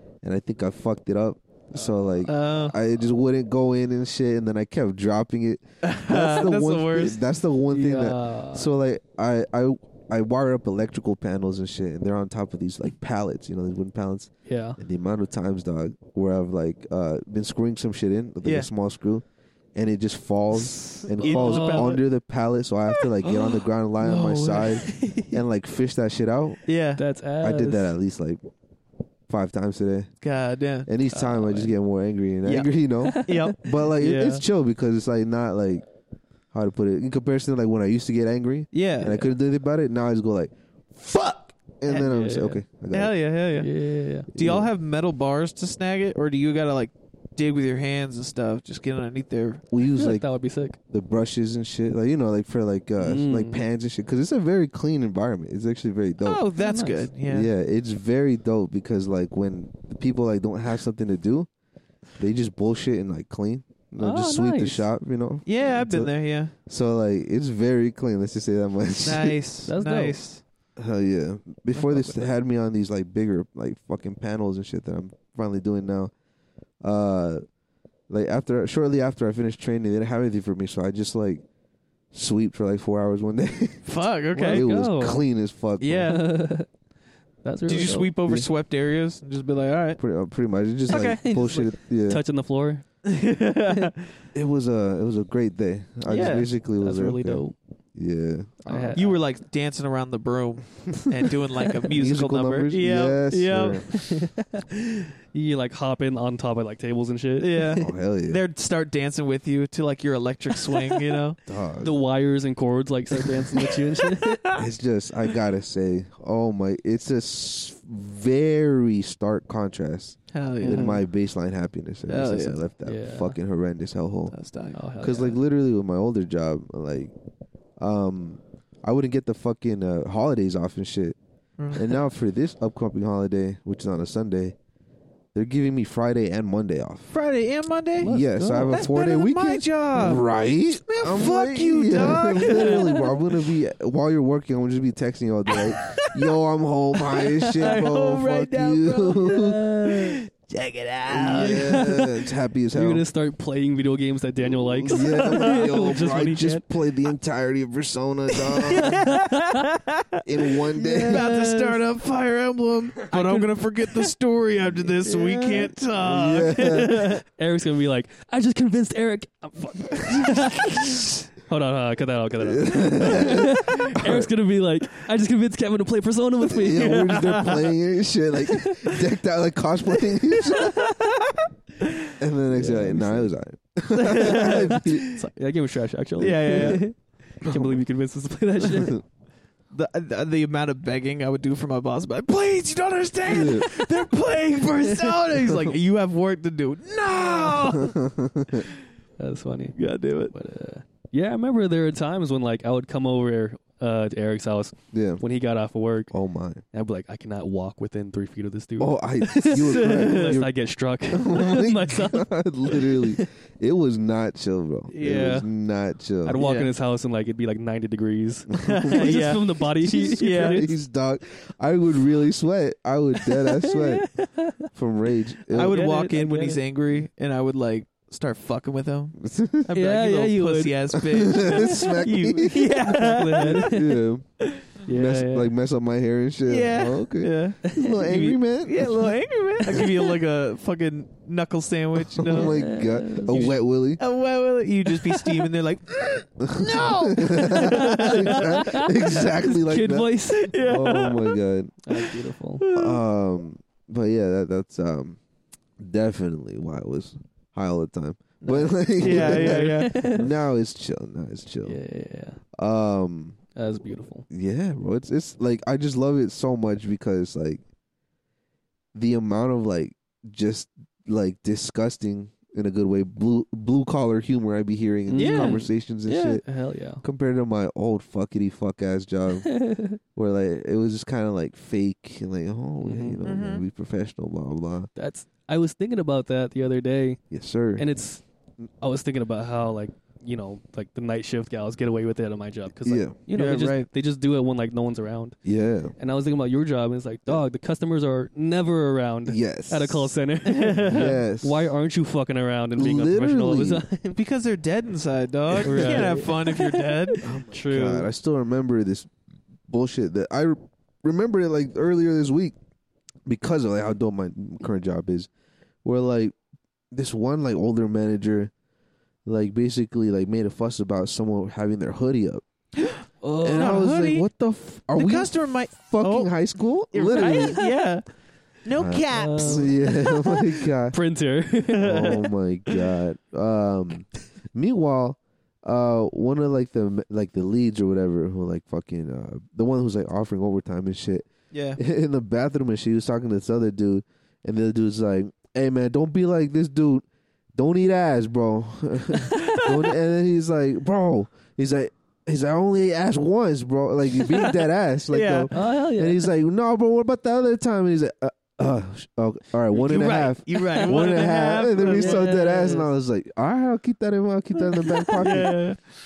and I think I fucked it up. So like Uh, I just wouldn't go in and shit, and then I kept dropping it. That's the That's one. the thi- worst. that's the one thing that. Yeah. So like I I I wire up electrical panels and shit, and they're on top of these like pallets, you know, these wooden pallets. yeah. And the amount of times, dog, where I've like uh been screwing some shit in with like, Yeah. a small screw, and it just falls and Into falls the pallet. under the pallet, so I have to like get on the ground, lie on No my way. side, and like fish that shit out. yeah. That's ass. I did that at least like five times today, God damn. and each time I just get more angry and Yeah. angry, you know. Yep. But like it- Yeah. it's chill because it's like not like how to put it in comparison to like when I used to get angry Yeah. and I couldn't do anything about it. Now I just go like, fuck, and then I'm just Yeah. like, okay, I got Hell it. yeah. Hell yeah. Yeah. yeah. Do y'all have metal bars to snag it, or do you gotta like dig with your hands and stuff? Just get underneath there. We I use feel like like that would be sick. the brushes and shit, like you know, like for like uh Mm. like pans and shit, because it's a very clean environment. It's actually very dope. Oh, that's nice. good. Yeah. it's very dope because like when people like don't have something to do, they just bullshit and like clean, you know, Oh, just sweep the nice. shop, you know. Yeah, I've been there. Yeah. So like it's very clean. Let's just say that much. Nice. That's dope. nice. Hell yeah! Before fuck this with that. had me on these like bigger like fucking panels and shit that I'm finally doing now. Uh, like after shortly after I finished training, they didn't have anything for me, so I just like sweep for like four hours one day. Fuck. it Okay. Wow. go. was clean as fuck. bro. Yeah. That's really Did you dope. sweep over Yeah. swept areas and just be like, all right? pretty, uh, pretty much. It just Okay. like bullshit. yeah, touching the floor? it was a it was a great day. I Yeah. just basically That's was like, really okay. dope. Yeah, I had- Oh. you were like dancing around the broom and doing like a musical, number. numbers. Yep, Yes, yep, you like hopping on top of like tables and shit. yeah. sir. Oh hell yeah! They'd start dancing with you to like your electric swing, you know? Dog. The wires and cords like start dancing with you and shit. it's just I gotta say, oh my, it's a s- very stark contrast Hell yeah. in my baseline happiness ever Hell since I yeah. left that Yeah. fucking horrendous hellhole. That's dying. Oh, hell Because yeah. like literally with my older job, like, um, I wouldn't get the fucking uh, holidays off and shit. And now for this upcoming holiday, which is on a Sunday, they're giving me Friday and Monday off. Friday and Monday? Let's yeah, so go. I have a That's four better day than weekend. my job. Right? Man, fuck you, dog. Literally, bro. I'm gonna be while you're working, I'm gonna just be texting you all day. Like, Yo, I'm home high as shit, I'm bro. home Fuck right now, you. Check it yeah, out. it's happy as hell. You're gonna start playing video games that Daniel likes. yeah, I'm like, yo, Just bro, I when he just can't. played the entirety of Persona, dog. in one day. About to start up Fire Emblem, but I'm gonna forget the story after this, so we can't talk. Yeah. Eric's gonna be like, I just convinced Eric. I'm fuck. hold, on, hold on, cut that out, cut that out. Eric's gonna be like, I just convinced Kevin to play Persona with me. Yeah, we're just there playing it and shit, like decked out like cosplaying. and shit. and then the next day, like, nah, it was alright. It's like, that game was trash, actually. Yeah, yeah, yeah. Can't believe you convinced us to play that shit. the, the the amount of begging I would do for my boss, but please, you don't understand. They're playing Persona. He's like, you have work to do. No. That's funny. God damn it. But uh, yeah, I remember there were times when like I would come over uh, to Eric's house yeah. when he got off of work, Oh my. and I'd be like, I cannot walk within three feet of this dude. Oh, I. You were correct. Unless You I get struck my myself. were- literally, it was not chill, bro. It Yeah. was not chill. I'd walk Yeah. in his house and like it'd be like 90 degrees. Just Yeah. from the body heat. Yeah. He's dog. I would really sweat. I would dead. I sweat from rage. It I would get walk it, I in when get he's it. angry, and I would like start fucking with him. I'd be Yeah, like, you yeah, little you would. pussy ass bitch. smack you, me. yeah, yeah, Yeah. mess, yeah. Like mess up my hair and shit. Yeah. Oh, okay. yeah, He's a little angry man. yeah, little angry man. I'll give you like a fucking knuckle sandwich. You know? Oh my god. A You- wet willy. Oh, well, well, you just be steaming. They're like, no. exactly like Kid that. voice. Oh my god. That's beautiful. um but yeah that, that's um definitely why it was high all the time but like yeah, yeah, yeah. now it's chill now it's chill Yeah, yeah, yeah. um That's beautiful. yeah bro it's it's like i just love it so much because like the amount of like just like disgusting in a good way blue blue collar humor i'd be hearing in Yeah. these conversations and Yeah, shit hell yeah. compared to my old fuckity fuck ass job Um, where like it was just kind of like fake and like oh yeah, Mhm. you know Mhm. we professional blah blah That's. I was thinking about that the other day, yes sir and it's. I was thinking about how like you know like the night shift gals get away with it on my job because like, Yeah. you know Yeah, they just right. they just do it when like no one's around. Yeah. And I was thinking about your job, and it's like, dog, the customers are never around Yes. at a call center. Yes. Why aren't you fucking around and being unprofessional all the time? Because they're dead inside, dog. You Right. can't have fun if you're dead. True. Oh God, I still remember this bullshit that I re- remember it like earlier this week because of like how dope my current job is. Where like this one like older manager like basically like made a fuss about someone having their hoodie up, oh, and I a was hoodie? like, "What the? F- are the we customer might fucking oh, high school? you're Literally? right. Yeah. No Uh, caps. yeah. Oh my god. printer. oh my god. Um, meanwhile, uh, one of like the like the leads or whatever who like fucking uh the one who's like offering overtime and shit yeah. in the bathroom and she was talking to this other dude and the other dude's like, "Hey man, don't be like this dude. Don't eat ass, bro." Don't- e-, and then he's like, "Bro," he's like, "He's like, I only ate ass once, bro. Like you beat that ass, like Yeah. the- oh hell yeah! And he's like, "No, bro. What about the other time?" And he's like, uh, uh, sh- okay, "All right, one You're and a right. half." You're right. One and a half. And then we Yeah. saw that ass, and I was like, all right, I'll keep that in mind. I'll keep that in the back pocket. Yeah.